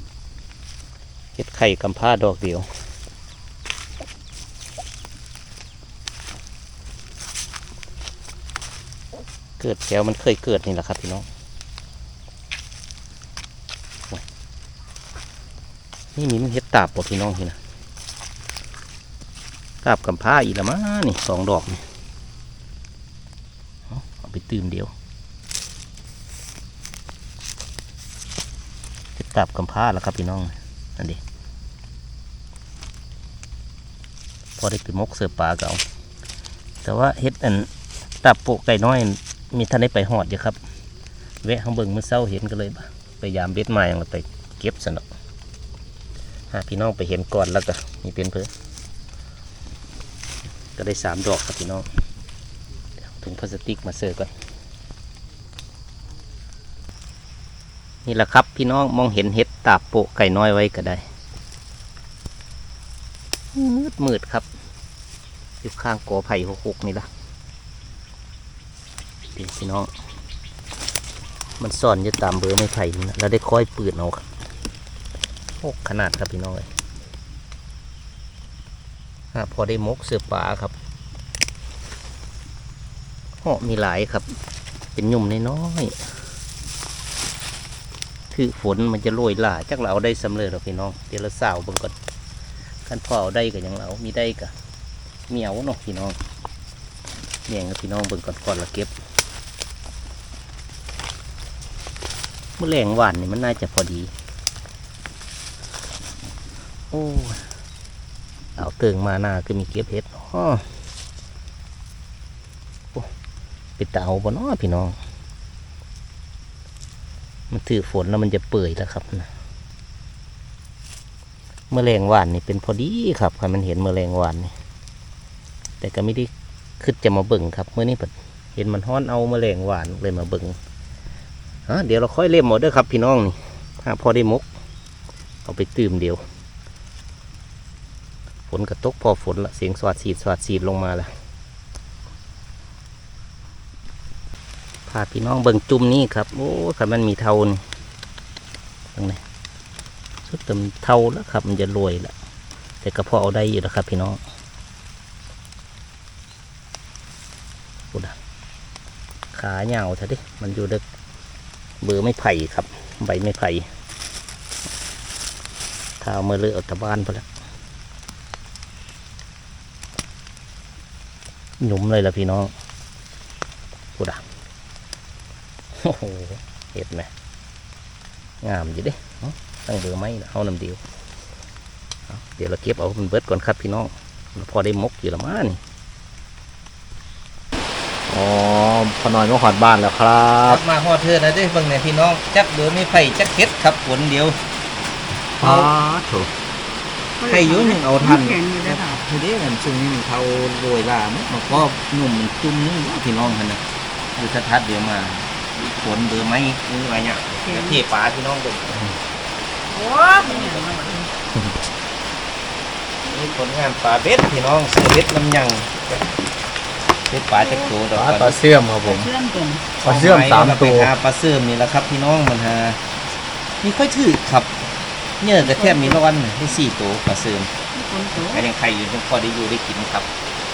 เห็ดไข่กำพร้าดอกเดียวเกิดแถวมันเคยเกิดนี่แหละครับพี่น้อง นี่มีมันเห็ดตาบปดพี่น้องพี่นะตาบกำพร้าอีกและมานี่สองดอกนี่เอาไปตื่มเดียวเห็ด ตาบกำพร้าแล้วครับพี่น้องนั่นดิพอได้ไปมกเสือปลาเก่าแต่ว่าเห็ดอันตาบโปะไก่น้อย มีท่านได้ไปหอดอยู่ครับแวะข้างเบิงเมื่อเช้าเห็นก็เลยไปยามเบ็ดมาอย่างเราไปเก็บสนอกหาพี่น้องไปเห็นก่อนแล้วก็มีเป็นเพื่อก็ได้สามดอกครับพี่น้องถุงพลาสติกมาเสิร์ฟก่อน นี่แหละครับ พี่น้องมองเห็นเห็ดตาโปะไก่น้อยไว้ก็ได้ มืดมืดครับ อยู่ข้างกอไผ่หกๆนี่ละพี่พี่น้อง มันซ่อนอยู่ตามเบอร์ไม้ไผ่นี่นะแล้วได้ค่อยปืนเอาครับโอ้ขนาดครับพี่น้องเลยพอได้มกเสือป่าครับโอ้มีหลายครับ เป็นยุ่มน้อยๆือฝนมันจะโรยล่าจักเราเอาได้สำเร็จหรอพี่น้อง เดี๋ยวเราสาวเบิ่งก่อนขั้นพ่อเอาได้กับยังเรามีได้กับเหมียวเนาะพี่น้องเนี่ยพี่น้องเบิ่งก่อนก่อนละเก็บเมื่อแรงหวานนี่มันน่าจะพอดี โอ้เอาเติงมาหน้าคือมีเก็บเห็ดอ้อโอ้เป็นตาเอาบ่เนาะพี่น้อง มันถือฝนแล้วมันจะเปื่อยแล้วครับนะเมอแรงหวานนี่เป็นพอดีครับใครมันเห็นเมอแรงหวานนี่แต่ก็ไม่ได้คิดจะมาเบิ่งครับเมื่อนี้เปิดเห็นมันฮ้อนเอาเมอแรงหวานเลยมาเบิ่งฮะเดี๋ยวเราค่อยเล่มหมดเด้อครับ พี่น้องนี่ถ้าพอได้มก เอาไปตื่มเดียวฝนกระตกพอฝนละเสียงสวัดสีดสวัดสีดลงมาแล้ว พาพี่น้องเบิ่งจุ่มนี่ครับ โอ้ขันมันมีเทานี่ตรงไหนสุดเต็มเทาแล้วครับ มันจะรวยล้วแต่ก็พอเอาได้อยู่แล้วครับ พี่น้องพูดขาเหยาวเถอะดิ มันอยู่เด็กเบือไม่ไผ่ครับ ใบไม่ไผ่เท้ามือเลอะออกจากบ้านไปแล้วหนุ่มเลยล่ะพี่น้องพูดอะ โอ้โหเห็ดไหมงามอยู่เดิตั้งเบอร์ไม้นะเอาน้ำเดียวเอาเดี๋ยวเราเก็บเอาเป็นเบิดก่อนครับพี่น้องพอได้มกอยู่ละมานี่อ๋อพอน้อยมาหอดบ้านแล้วครับมาฮอดเธอนะเด้เบิ่งเนี่ยพี่น้องจักเบอร์ไม่ไผ่จักเฮ็ดครับผลเดียวอ๋อถูกให้อยุ่ยังเอาทันแข็งอยู่ได้อค่ะทีนี้มันซึ่งนี่มันเท่าโรยล่ามันมันก็หนุ่มมันจุ่มนึงว่าพี่น้องคันนะอยู่ทัดๆเดี๋ยวมา ผลเบอร์ไม้หรืออะไรเนี่ยเทปลาพี่น้องเบิ่งโอ้ยเนี่ยมันนี่ผลงานปลาเบ็ดพี่น้องซื้อเบ็ดลำยังเบ็ดปลาจักตัวดอกปลาเสื่อมครับผมเชื่อมกันปลาเสื่อมสามเรไปตัวหาปลาเสื่อมนี่แหละครับ พี่น้องมันหานี่ค่อยถือครับ เนี่ยกระแทบมีร้อนได้สี่ตัวปลาเสื่อมคนโตก็ยังใครอยู่ยังพอได้อยู่ได้กินครับ